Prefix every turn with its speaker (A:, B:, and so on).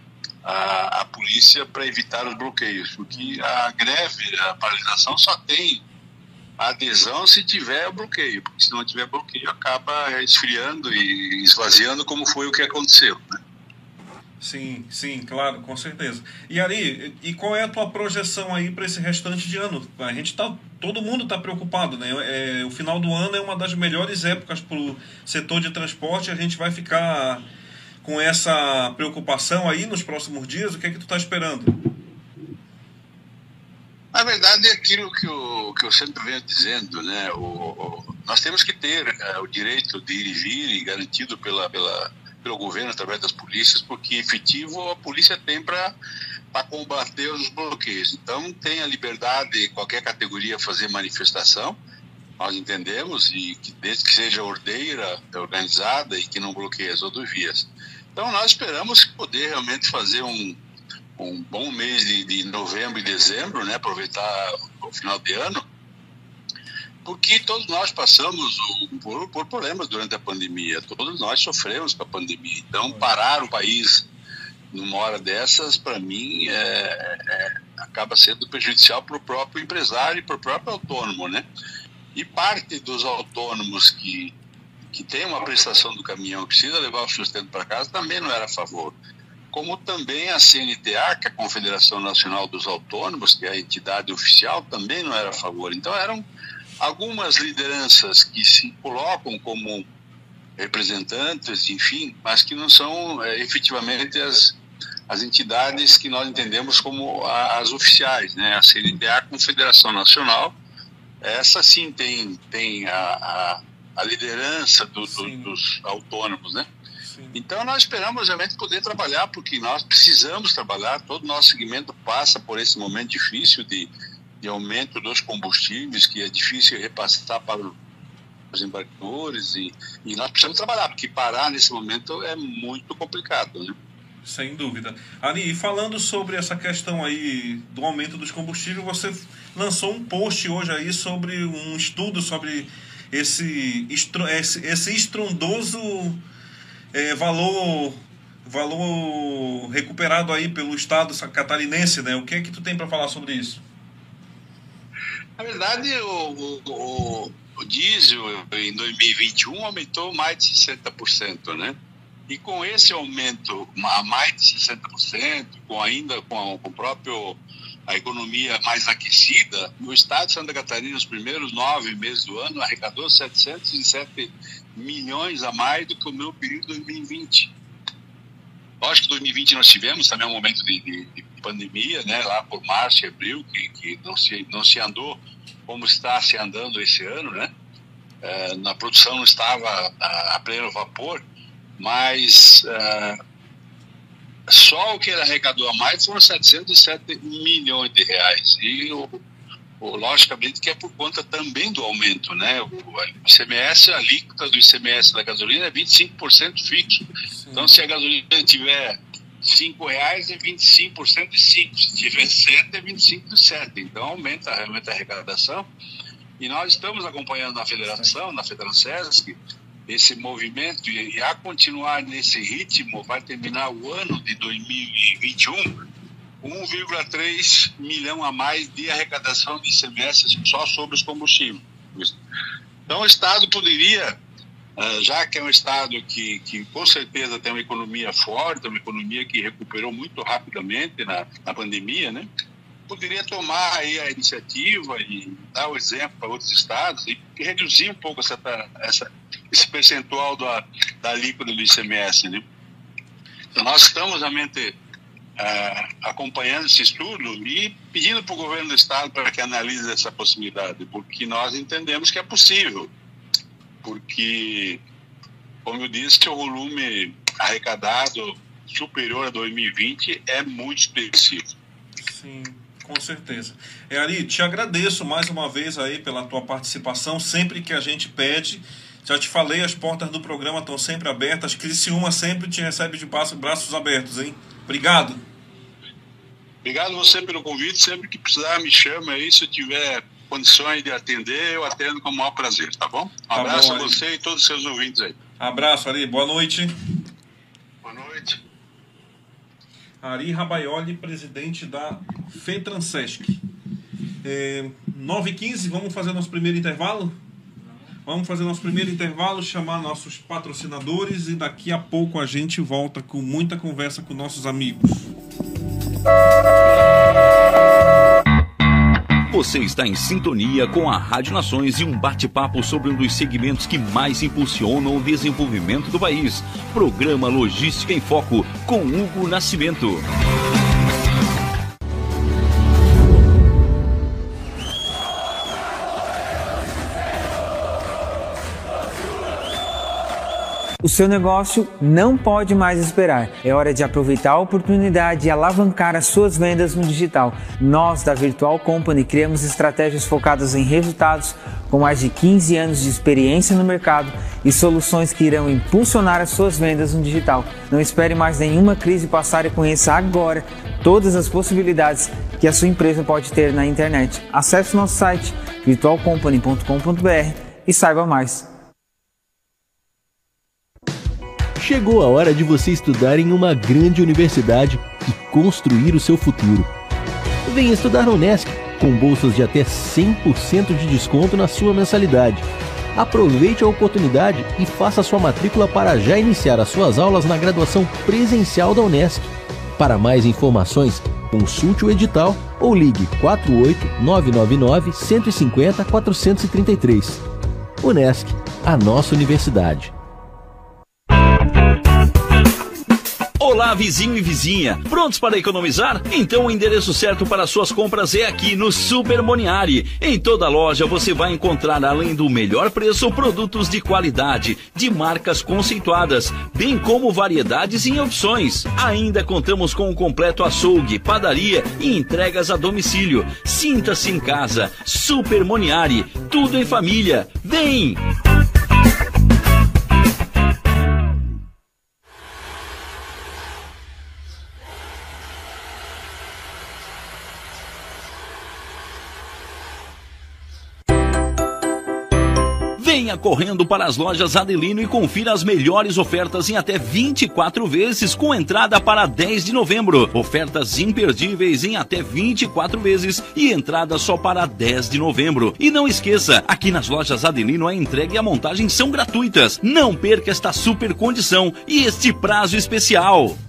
A: a, a polícia para evitar os bloqueios, porque a greve, a paralisação só tem adesão se tiver bloqueio, porque se não tiver bloqueio acaba esfriando e esvaziando como foi o que aconteceu. Né?
B: Sim, sim, claro, com certeza. E Ari, e qual é a tua projeção aí para esse restante de ano? A gente tá, todo mundo está preocupado, né? É, o final do ano é uma das melhores épocas para o setor de transporte. A gente vai ficar com essa preocupação aí nos próximos dias. O que é que tu está esperando?
A: Na verdade, é aquilo que eu, que eu sempre venho dizendo, né? O, o nós temos que ter é, o direito de ir e vir garantido pela, pela pelo governo através das polícias, porque efetivo a polícia tem para combater os bloqueios. Então tem a liberdade qualquer categoria fazer manifestação, nós entendemos, e que desde que seja ordeira, organizada e que não bloqueie as rodovias. Então nós esperamos poder realmente fazer um, um bom mês de, de novembro e dezembro, né, aproveitar o final de ano, porque todos nós passamos por, por, problemas durante a pandemia, todos nós sofremos com a pandemia. Então, parar o país numa hora dessas, para mim, é, é, acaba sendo prejudicial para o próprio empresário e para o próprio autônomo, né? E parte dos autônomos que, que tem uma prestação do caminhão, precisa levar o sustento para casa, também não era a favor. Como também a CNTA, que é a Confederação Nacional dos Autônomos, que é a entidade oficial, também não era a favor. Então, eram algumas lideranças que se colocam como representantes, enfim, mas que não são é, efetivamente as, as entidades que nós entendemos como a, as oficiais, né? A CNDA, a Confederação Nacional, essa sim tem, tem a, a, a liderança do, do, dos autônomos, né? Sim. Então nós esperamos realmente poder trabalhar, porque nós precisamos trabalhar, todo o nosso segmento passa por esse momento difícil de de aumento dos combustíveis, que é difícil repassar para os embarcadores, e, e nós precisamos trabalhar, porque parar nesse momento é muito complicado. Né?
B: Sem dúvida. Ari, e falando sobre essa questão aí do aumento dos combustíveis, você lançou um post hoje aí sobre um estudo sobre esse, esse, esse estrondoso é, valor valor recuperado aí pelo Estado catarinense, né? O que é que tu tem para falar sobre isso?
A: Na verdade, o, o, o diesel em 2021 aumentou mais de 60%, né? E com esse aumento a mais de 60%, com ainda com, com o próprio a economia mais aquecida, o estado de Santa Catarina, nos primeiros nove meses do ano, arrecadou 707 milhões a mais do que o meu período 2020. Lógico que 2020 nós tivemos também um momento de, de, de pandemia, né, lá por março e abril, que, que não, se, não se andou como está se andando esse ano, né? É, na produção não estava a, a pleno vapor, mas é, só o que ele arrecadou a mais foram 707 milhões de reais. E o, o, logicamente que é por conta também do aumento, né? O, ICMS, a alíquota do ICMS da gasolina é 25% fixo. Sim. Então, se a gasolina tiver cinco reais é 25% de 5. Se tiver 7, é 25 de 7. Então aumenta realmente a arrecadação. E nós estamos acompanhando na federação, na Federação esse movimento e a continuar nesse ritmo vai terminar o ano de 2021 1,3 milhão a mais de arrecadação de ICMS só sobre os combustíveis. Então o Estado poderia já que é um estado que, que com certeza tem uma economia forte, uma economia que recuperou muito rapidamente na, na pandemia, né? poderia tomar aí a iniciativa e dar o exemplo para outros estados e reduzir um pouco essa, essa, esse percentual da, da alíquota do ICMS. Né? Então, nós estamos realmente uh, acompanhando esse estudo e pedindo para o governo do estado para que analise essa possibilidade, porque nós entendemos que é possível porque, como eu disse, o volume arrecadado superior a 2020 é muito expressivo.
B: Sim, com certeza. É, Ari, te agradeço mais uma vez aí pela tua participação, sempre que a gente pede. Já te falei, as portas do programa estão sempre abertas. Criciúma sempre te recebe de braços abertos, hein? Obrigado.
A: Obrigado você pelo convite. Sempre que precisar, me chama aí. Se eu tiver condições de atender, eu atendo com o maior prazer, tá bom? Um
B: tá
A: abraço
B: bom,
A: a você e todos os seus ouvintes aí.
B: Abraço, Ari. Boa noite.
A: Boa noite.
B: Ari Rabaioli, presidente da FETRANSESC. É, 9h15, vamos fazer nosso primeiro intervalo? Vamos fazer nosso primeiro intervalo, chamar nossos patrocinadores e daqui a pouco a gente volta com muita conversa com nossos amigos.
C: Você está em sintonia com a Rádio Nações e um bate-papo sobre um dos segmentos que mais impulsionam o desenvolvimento do país. Programa Logística em Foco, com Hugo Nascimento.
D: O seu negócio não pode mais esperar. É hora de aproveitar a oportunidade e alavancar as suas vendas no digital. Nós, da Virtual Company, criamos estratégias focadas em resultados com mais de 15 anos de experiência no mercado e soluções que irão impulsionar as suas vendas no digital. Não espere mais nenhuma crise passar e conheça agora todas as possibilidades que a sua empresa pode ter na internet. Acesse nosso site virtualcompany.com.br e saiba mais.
E: Chegou a hora de você estudar em uma grande universidade e construir o seu futuro. Venha estudar na Unesc, com bolsas de até 100% de desconto na sua mensalidade. Aproveite a oportunidade e faça sua matrícula para já iniciar as suas aulas na graduação presencial da Unesc. Para mais informações, consulte o edital ou ligue 48 999 150 433. Unesc, a nossa universidade.
C: Olá, vizinho e vizinha. Prontos para economizar? Então o endereço certo para suas compras é aqui no Super Moniari. Em toda loja você vai encontrar, além do melhor preço, produtos de qualidade, de marcas conceituadas, bem como variedades e opções. Ainda contamos com um completo açougue, padaria e entregas a domicílio. Sinta-se em casa. Super Moniari. Tudo em família. Vem! Venha correndo para as lojas Adelino e confira as melhores ofertas em até 24 vezes com entrada para 10 de novembro. Ofertas imperdíveis em até 24 vezes e entrada só para 10 de novembro. E não esqueça, aqui nas lojas Adelino a entrega e a montagem são gratuitas. Não perca esta super condição e este prazo especial.